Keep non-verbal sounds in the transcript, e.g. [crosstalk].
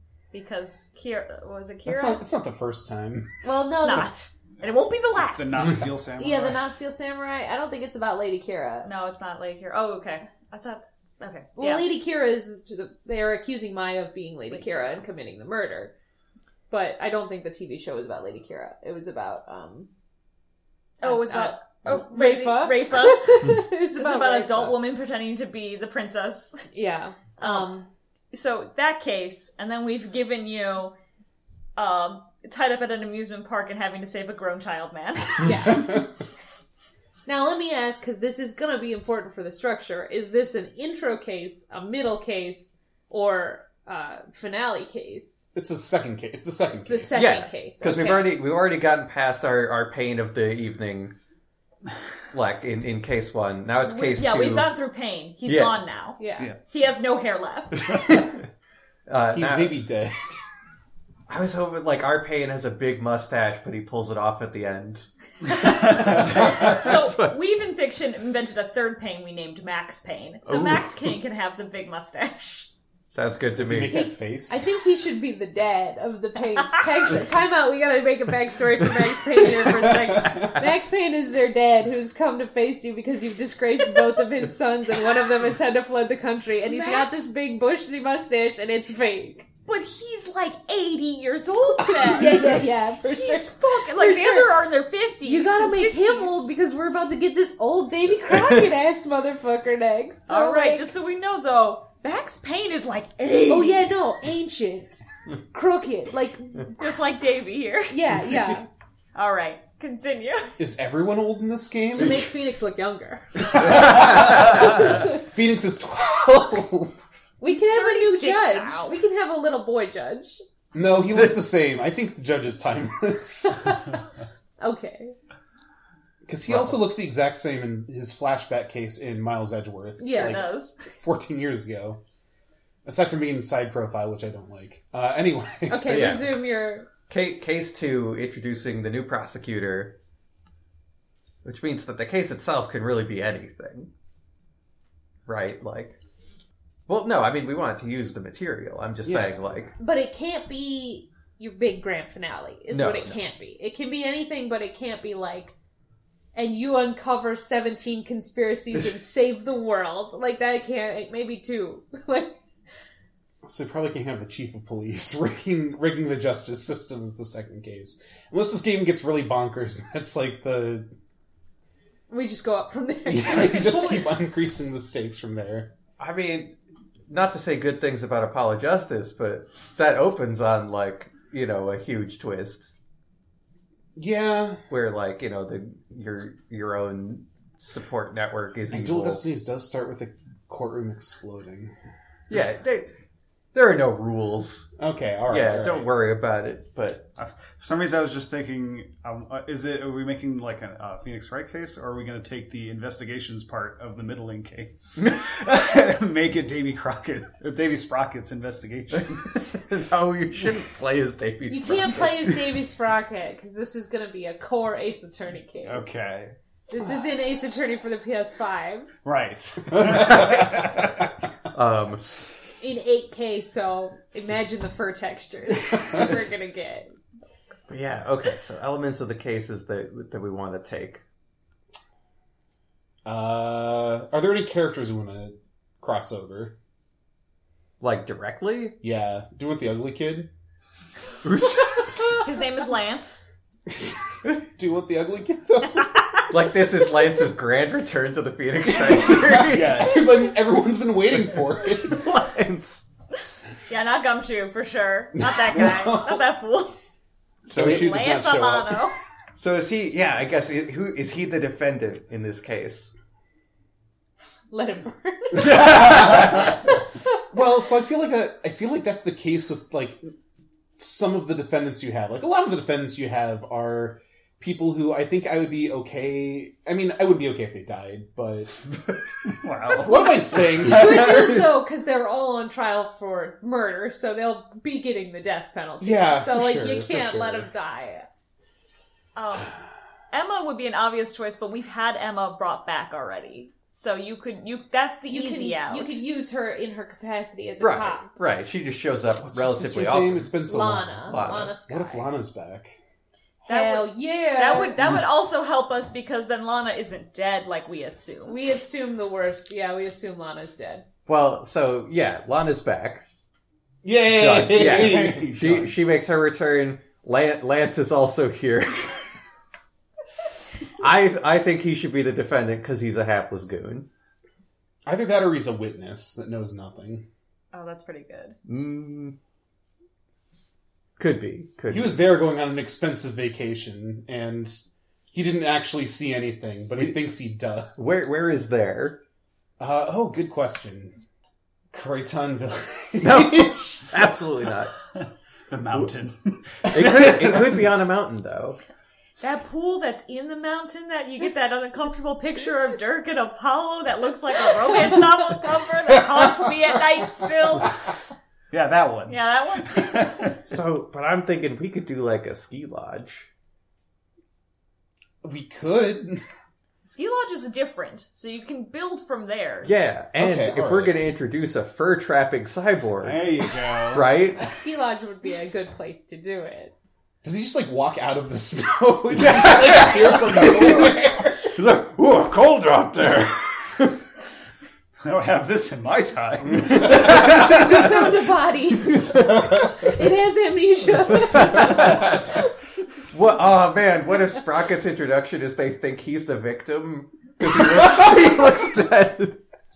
Because Kira was it Kira? That's not, that's not the first time. Well, no, this- not. And it won't be the It's last. the not steel samurai. yeah, the Not Steel Samurai. I don't think it's about Lady Kira. no, it's not Lady Kira. Oh, okay. I thought okay. Well, yeah. Lady Kira is to the, they are accusing Maya of being Lady Lady Kira, Kira. and committing the murder. But I don't think the TV show was about Lady Kira. It was about um. oh, it was uh, about oh Lady- Rafa. [laughs] Rafa. Hmm. it was It's about, an Rafa. adult woman pretending to be the princess. Yeah. Oh. Um. so that case, and then we've given you um, tied up at an amusement park and having to save a grown child man. Hmm. [laughs] Yeah. now let me ask, because this is going to be important for the structure: is this an intro case, a middle case, or uh, finale case? It's the second case. It's the second It's the case. second Yeah, case Because we've okay. already we've already gotten past our, our pain of the evening, like in, in case one. Now it's case yeah, two. we've gone through pain. He's Yeah. gone now. Yeah. Yeah. He has no hair left. [laughs] uh, He's now- maybe dead. I was hoping like our pain has a big mustache, but he pulls it off at the end. so we've in fiction invented a third pain we named Max Payne. So Ooh. Max Payne can have the big mustache. Sounds good to Does he me. make that [laughs] face? I think he should be the dad of the Payne. Actually, time out. We gotta make a backstory for Max Payne here for a second. Max Payne is their dad who's come to face you because you've disgraced both of his sons, and one of them has had to flood the country, and he's got Max- this big bushy mustache, and it's fake. But he's like 80 years [laughs] old then. Yeah, yeah, yeah, for sure. He's fucking like For the other sure. are in their 50s. You gotta and make 60s. him old because we're about to get this old Davy Crockett ass motherfucker next. So, All right, like- just so we know though, Max Payne is like 80. oh yeah, no, ancient, crooked, like Just like Davy here. yeah, yeah, All right, [laughs] continue. Is everyone old in this game? to [laughs] make Phoenix look younger. Phoenix is 12. We can have a new 36 judge. now. We can have a little boy judge. no, he looks the same. I think the judge [laughs] is timeless. Okay. Because he also looks the exact same in his flashback case in Miles Edgeworth. Yeah, It like does. 14 years ago. Aside from being side profile, which I don't like. Uh, anyway, Okay, Yeah. resume your Ca- Case two introducing the new prosecutor, which means that the case itself can really be anything, right? Like, well, no, I mean we want to use the material. I'm just Yeah. saying, like, but it can't be your big grand finale is No, what it no. can't be. It can be anything, but it can't be like and you uncover seventeen conspiracies and save the world. Like that can't it maybe two. [laughs] Like [laughs] so we probably can't have the chief of police [laughs] rigging, rigging the justice system is the second case. Unless this game gets really bonkers, [laughs] that's [laughs] like the. [laughs] we just go up from there. Yeah, you just keep on increasing the stakes from there. I mean, not to say good things about Apollo Justice, but that opens on like you know a huge twist Yeah, where like you know the your your own support network is and evil. Dual Destinies does start with a courtroom exploding. Yeah, they, there are no rules. Okay, all right. yeah, all right. don't worry about it. But [laughs] I- For some reason, I was just thinking: um, uh, Is it? Are we making like a uh, Phoenix Wright case, or are we going to take the investigations part of the middling [laughs] case, [laughs] make it Davy Crockett, or Davy Sprocket's [laughs] investigations? no, [laughs] you shouldn't play as Davy. [laughs] You Crockett. can't play as Davy Sprocket because this is going to be a core Ace Attorney case. okay, This is an Ace Attorney for the PS5 [laughs] right. Um, in 8K, so imagine the fur textures that we're gonna get. but yeah, okay. So elements of the cases that that we want to take. Uh, are there any characters we want to cross over? Like directly? Yeah, do with the ugly kid. His name is Lance. [laughs] Do with the ugly kid. Like this is Lance's grand return to the Phoenix [laughs] Wright series. Yes. But everyone's been waiting for it. [laughs] Lance. Yeah, not Gumshoe for sure. Not that [laughs] guy. Not that fool. So Gumshoe he- does not Lance show up. Amano. So is he? Yeah, I guess i- who is he the defendant in this case? Let him [laughs] burn. [laughs] Well, so I feel like that. I feel like that's the case with like some of the defendants you have. Like a lot of the defendants you have are people who I think I would be okay. I mean, I would be okay if they died, but [laughs] Wow. what am I [laughs] saying? Good news [laughs] though, because they're all on trial for murder, so they'll be getting the death penalty. Yeah, so for like sure, you for can't sure. let them die. Um, Emma would be an obvious choice, but we've had Emma brought back already, so you could you that's the You easy can out. you can use her in her capacity as a Right, cop. right. She just shows up What's her relatively sister's often. Name? It's been so Lana, Lana. Lana, What Sky. long. What if Lana's back? That Hell yeah! that would that would also help us because then Lana isn't dead like we assume. We assume the worst. Yeah, we assume Lana's dead. Well, so yeah, Lana's back. Yay! Done. Yeah, [laughs] Done. she she makes her return. Lan- Lance is also here. [laughs] I I think he should be the defendant because he's a hapless goon. [laughs] Either that or he's a witness that knows nothing. Oh, that's pretty good. Mm. Could be. Could He be. was there going on an expensive vacation and he didn't actually see anything, but he thinks he does. Where where is there? Uh, oh, good question. Creighton Village. No, absolutely not. The mountain. [laughs] It could, it could be on a mountain though. That pool that's in the mountain that you get that uncomfortable picture of Dirk and Apollo that looks like a romance [laughs] novel cover that haunts me at night still. yeah, that one. Yeah, that one. So, but I'm thinking we could do like a ski lodge. [laughs] we could. Ski lodge is different, so you can build from there. Yeah, and Okay, if all we're right. going to introduce a fur trapping cyborg, There you go. right? A [laughs] ski lodge would be a good place to do [laughs] it. Does he just like walk out of the [laughs] snow? He just, like, appear from [laughs] nowhere? like, ooh, cold out there. [laughs] I don't have this in my time. [laughs] Soda [laughs] body. it has amnesia. What? Oh man, what if Sprocket's introduction is they think he's the victim because he, looks- [laughs] he looks dead,